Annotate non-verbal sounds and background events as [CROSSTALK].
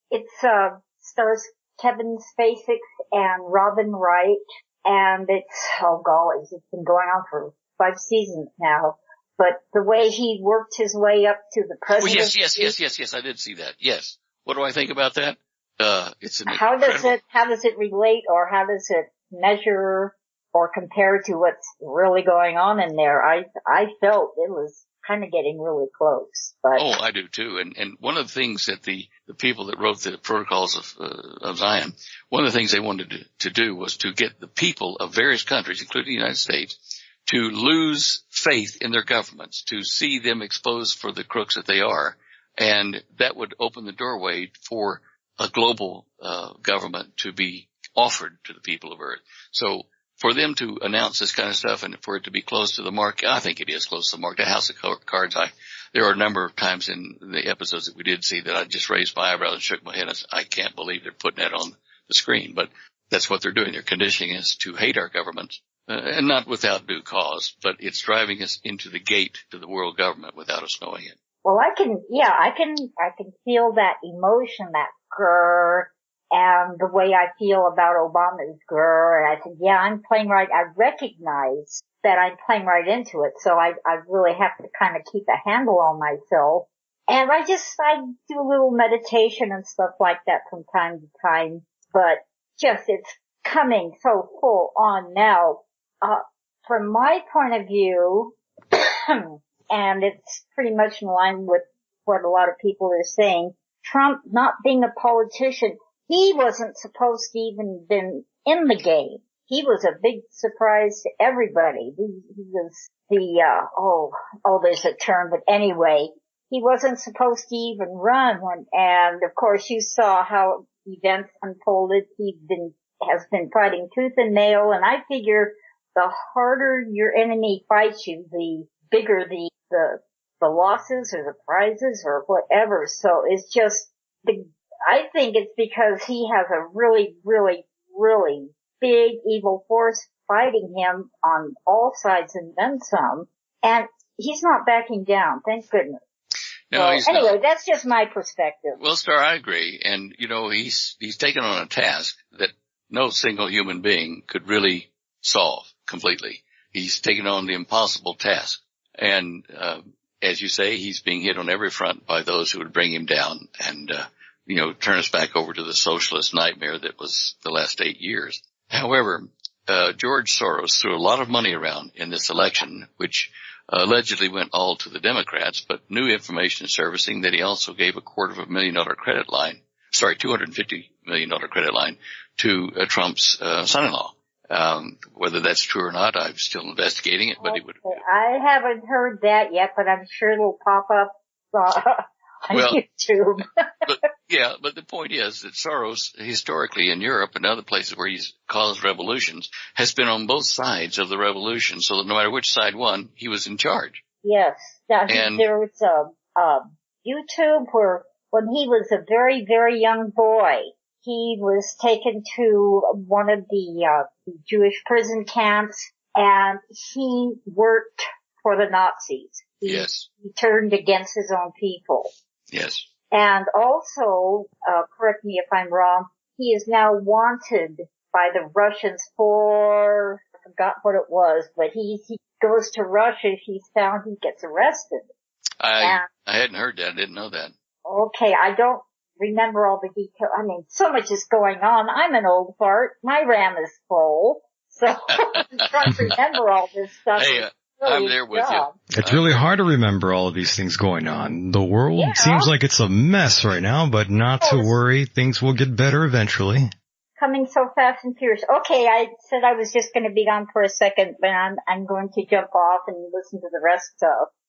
It's uh stars Kevin Spacey and Robin Wright, and it's oh golly, it's been going on for five seasons now. But the way he worked his way up to the Oh presidency. yes, yes, yes, yes, yes. I did see that. Yes. What do I think about that? Uh, it's an How does it how does it relate or how does it measure or compare to what's really going on in there? I I felt it was kind of getting really close, but Oh, I do too. And and one of the things that the the people that wrote the protocols of uh, of Zion, one of the things they wanted to, to do was to get the people of various countries, including the United States, to lose faith in their governments, to see them exposed for the crooks that they are, and that would open the doorway for a global uh, government to be offered to the people of Earth. So for them to announce this kind of stuff and for it to be close to the mark, I think it is close to the mark. The House of Cards, I there are a number of times in the episodes that we did see that I just raised my eyebrows and shook my head. I I can't believe they're putting that on the screen, but that's what they're doing. They're conditioning us to hate our government, uh, and not without due cause, but it's driving us into the gate to the world government without us knowing it. Well, I can, yeah, I can, I can feel that emotion, that grr, and the way I feel about Obama's grr. And I said, yeah, I'm playing right. I recognize that I'm playing right into it. So I, I really have to kind of keep a handle on myself. And I just, I do a little meditation and stuff like that from time to time, but just it's coming so full on now. Uh, from my point of view, [CLEARS THROAT] and it's pretty much in line with what a lot of people are saying. Trump not being a politician, he wasn't supposed to even been in the game. He was a big surprise to everybody. He, he was the, uh, oh, oh, there's a term, but anyway, he wasn't supposed to even run when, and of course you saw how events unfolded. He's been, has been fighting tooth and nail, and I figure the harder your enemy fights you, the bigger the, the the losses or the prizes or whatever. So it's just the, I think it's because he has a really, really, really big evil force fighting him on all sides and then some. And he's not backing down. Thank goodness. No, Well, he's anyway, not. that's just my perspective. Well, Star, I agree. And, you know, he's, he's taken on a task that no single human being could really solve completely. He's taken on the impossible task. And, uh, as you say, he's being hit on every front by those who would bring him down and, uh, you know, turn us back over to the socialist nightmare that was the last eight years. However, uh, George Soros threw a lot of money around in this election, which allegedly went all to the Democrats, but new information is surfacing that he also gave a quarter of a million dollar credit line, sorry, $250 million credit line to uh, Trump's uh, son-in-law. Um, whether that's true or not, I'm still investigating it, but he would, I haven't heard that yet, but I'm sure it'll pop up uh, [LAUGHS] on Well- YouTube. but yeah, but the point is that Soros historically in Europe and other places where he's caused revolutions has been on both sides of the revolution. So that no matter which side won, he was in charge. Yes. Now, And- there was a, a YouTube where when he was a very, very young boy, he was taken to one of the uh, Jewish prison camps and he worked for the Nazis. He, Yes. he turned against his own people. Yes. And also, uh, correct me if I'm wrong, he is now wanted by the Russians for, I forgot what it was, but he, he goes to Russia, if he's found, he gets arrested. I, Yeah. I hadn't heard that. I didn't know that. Okay, I don't remember all the details. I mean, so much is going on. I'm an old fart. My RAM is full. So [LAUGHS] I trying to remember all this stuff. Hey, uh, really I'm there with you. It's really hard to remember all of these things going on. The world Yeah. seems like it's a mess right now, but not to worry. Things will get better eventually. coming so fast and furious. Okay, I said I was just going to be gone for a second, but I'm I'm going to jump off and listen to the rest uh,